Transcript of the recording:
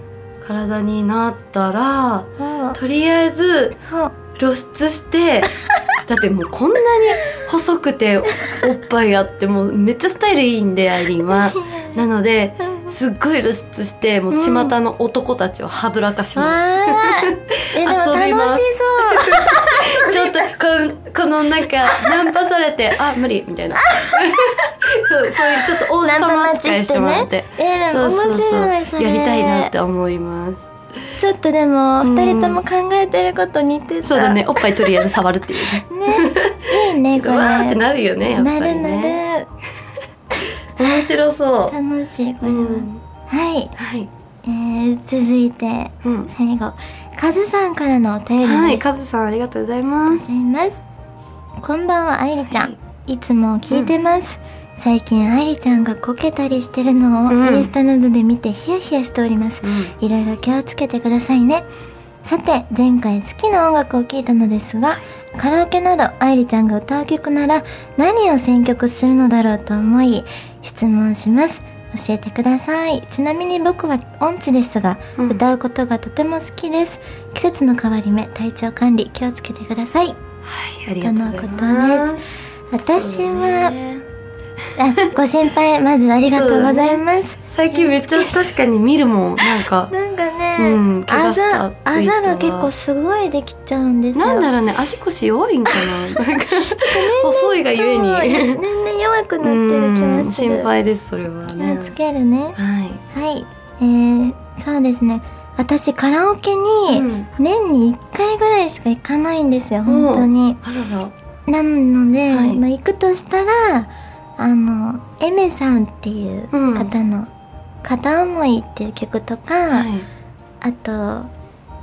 体になったらほうとりあえずほう露出して だってもうこんなに細くておっぱいあってもうめっちゃスタイルいいんでアイリンはなのでうんすっごい露出してもう巷の男たちをはぶらかしわます、ーいえでも遊びま楽すしそうちょっとこのこのなんかナンパさ れてあ無理みたいなそうそういうちょっと王ナンパ様待ち扱いししててもらっねて。えー、でも面白いそれやりたいなって思いますちょっとでもうん二人とも考えてること似てたそうだね、ねおっぱいとりあえず触るっていうね。いいねこうれわーってなるよね、やっぱなりるね。なる面白そう。楽しいこれは、うんはい、はい。えー、続いてうん。最後カズさんからのお便りです、はい、カズさんありがとうございまごすざ。いますこんばんは愛理ちゃん、い、つも聞いてます、最近愛理ちゃんがこけたりしてるのをうんインスタなどで見てヒヤヒヤしております、ういろいろ気をつけてくださいねさて前回好きな音楽を聴いたのですがカラオケなど愛理ちゃんが歌う曲なら何を選曲するのだろうと思い質問します教えてくださいちなみに僕は音痴ですが、うん歌うことがとても好きです季節の変わり目体調管理気をつけてくださいはい、ありがとうございます。私は、ねあご心 配まずありがとうございます、最近めっちゃ確かに見るもん、なんか。なんかね、うん怪あ我したざツあイートざはが結構すごいできちゃうんですよなんだろうね、足腰弱いんかな。なんか、細いがゆえそうに。年々弱くなってる気がうんする心配です、それは気をね。つけるねはい。はいえー、そうですね私カラオケにうん年に1回ぐらいしか行かないんですよ、うん本当にあらら。なので、はいまあ、行くとしたらあのエメさんっていううん方の「片思い」っていう曲とか、はい。あと